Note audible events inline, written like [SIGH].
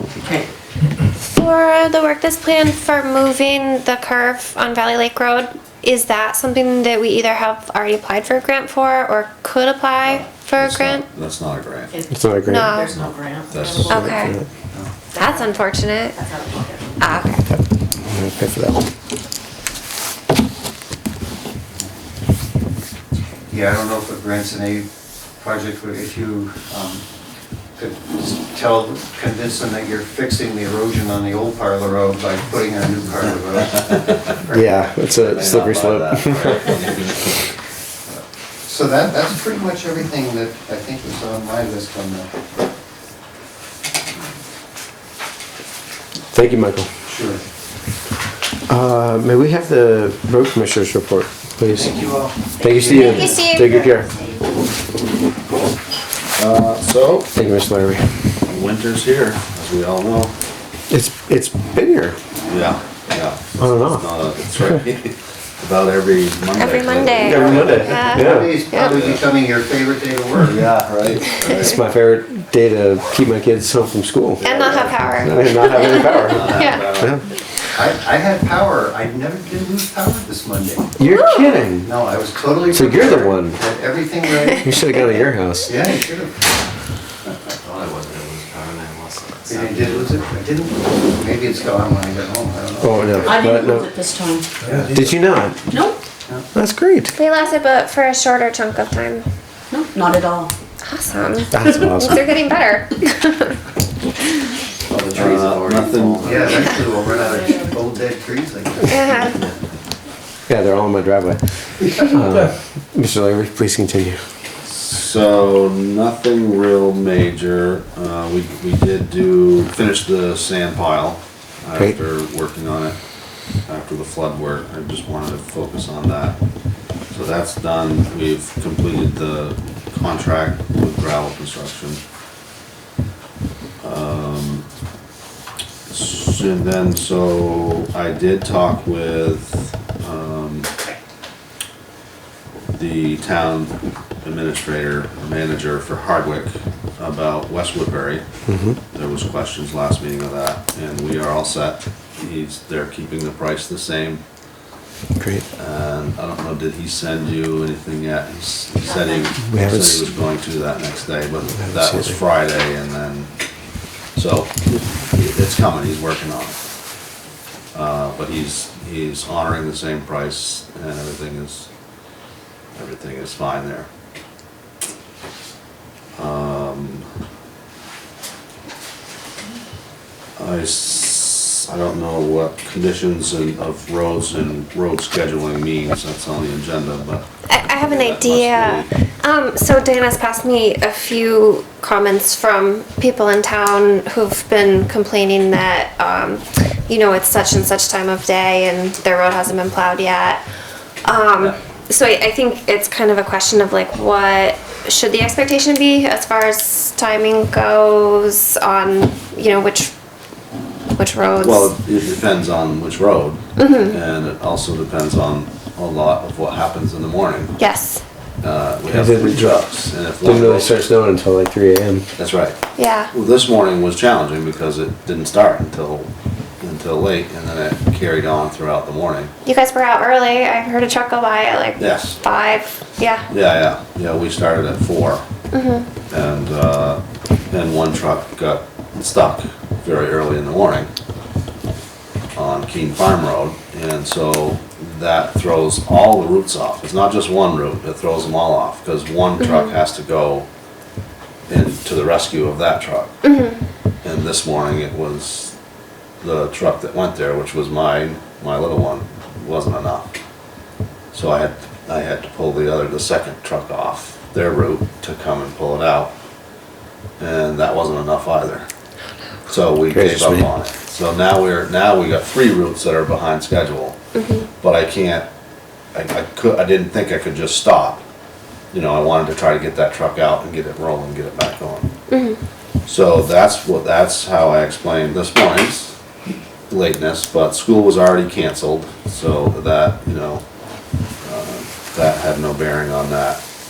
Okay. For the work that's planned for moving the curve on Valley Lake Road, is that something that we either have already applied for a grant for or could apply for a That's not- grant? That's not a grant. It's- It's not a grant. No. There's no grant. That's- available. Okay, that's unfortunate. That's out of pocket. Ah, okay. I'm gonna pay for that one. Yeah, I don't know if a grants and aid project, would if you um, could s- tell, convince them that you're fixing the erosion on the old part of the road by putting in a new part of the road. Yeah, it's They may a not slippery buy slope. that, right? So that, that's pretty much everything that I think was on my list on the, [LAUGHS] Thank you, Michael. sure. Uh, may we have the road commissioners report, please? Thank you all. Thank you, Steve. Thank you, Steve. Take good care. Uh, So, Thank you, Mr. Larry. winter's here, as we all know. It's, it's been here. Yeah, yeah. I don't know. It's not a- It's right, [LAUGHS] about every Monday. Every Monday. Every Monday. Yeah. Yeah. Monday's probably becoming your favorite day to work. Yeah, [LAUGHS] right. It's my favorite day to keep my kids home from school. And not have power. And not have any power. [LAUGHS] Yeah. Uh, Yeah. I, I had power, I never did lose power this Monday. You're kidding. No, I was totally. So you're the prepared. one. Had everything ready. You should have gone to your house. Yeah, I should have. thought I was gonna lose power and I lost it. I did lose it, I didn't. lose it. Maybe it's gone when I get home, I don't know. Oh, no. I didn't But move no. it this time. Did you not? Nope, That's great. They lasted but for a shorter chunk of time. no, not at all. Awesome. That's awesome. They're getting better. All the trees Uh, have already nothing- fallen. Yeah, actually, we'll run out of old dead trees like that. [LAUGHS] Yeah. Yeah, they're all in my driveway. Uh, Mr. Larry, please continue. So, nothing real major. Uh, we, we did do, finish the sand pile Great. after working on it, after the flood work. I just wanted to focus on that. So that's done. We've completed the contract with gravel construction. Um, s- And then, so I did talk with, um, the town administrator, or manager for Hardwick about West Woodbury. Mm-hmm. There was questions last meeting of that, and we are all set. He's, they're keeping the price the same, Great. and I don't know, did he send you anything yet? He s- he said he, We said haven't he s- was going to that next day, but haven't that seen was it. Friday, and then, so, it- it's coming, he's working on it. Uh, but he's, he's honoring the same price, and everything is, everything is fine there. Um, I, s- I don't know what conditions and of roads and road scheduling means, that's on the agenda, but. I, I have an That must be- idea. Um, so Dana's passed me a few comments from people in town who've been complaining that, um, you know, it's such and such time of day and their road hasn't been plowed yet. Um, so I, I think it's kind of a question of like, what should the expectation be as far as timing goes on, you know, which, which roads? Well, it depends on which road, and it also depends on a lot of what happens in the morning. Yes, Uh, we I have didn't- three trucks, and if one Didn't really goes, start snowing until like 3 a.m. that's right. yeah, Well, this morning was challenging because it didn't start until, until late, and then it carried on throughout the morning. you guys were out early, I heard a truck go by at like Yes. five, yeah. Yeah, yeah, yeah, we started at 4 And, uh, and one truck got stuck very early in the morning on Keene Farm Road, and so that throws all the routes off. It's not just one route, it throws them all off, because one truck has to go in to the rescue of that truck. And this morning, it was the truck that went there, which was mine, my little one, wasn't enough. So I had, I had to pull the other, the second truck off their route to come and pull it out. And that wasn't enough either. So we gave Gracious up me. on it. So now we're, now we got three routes that are behind schedule. But I can't, I, I could, I didn't think I could just stop. You know, I wanted to try to get that truck out and get it rolling, get it back on. So that's what, that's how I explained this morning's lateness, but school was already canceled, so that, Uh, you know, uh, that had no bearing on that.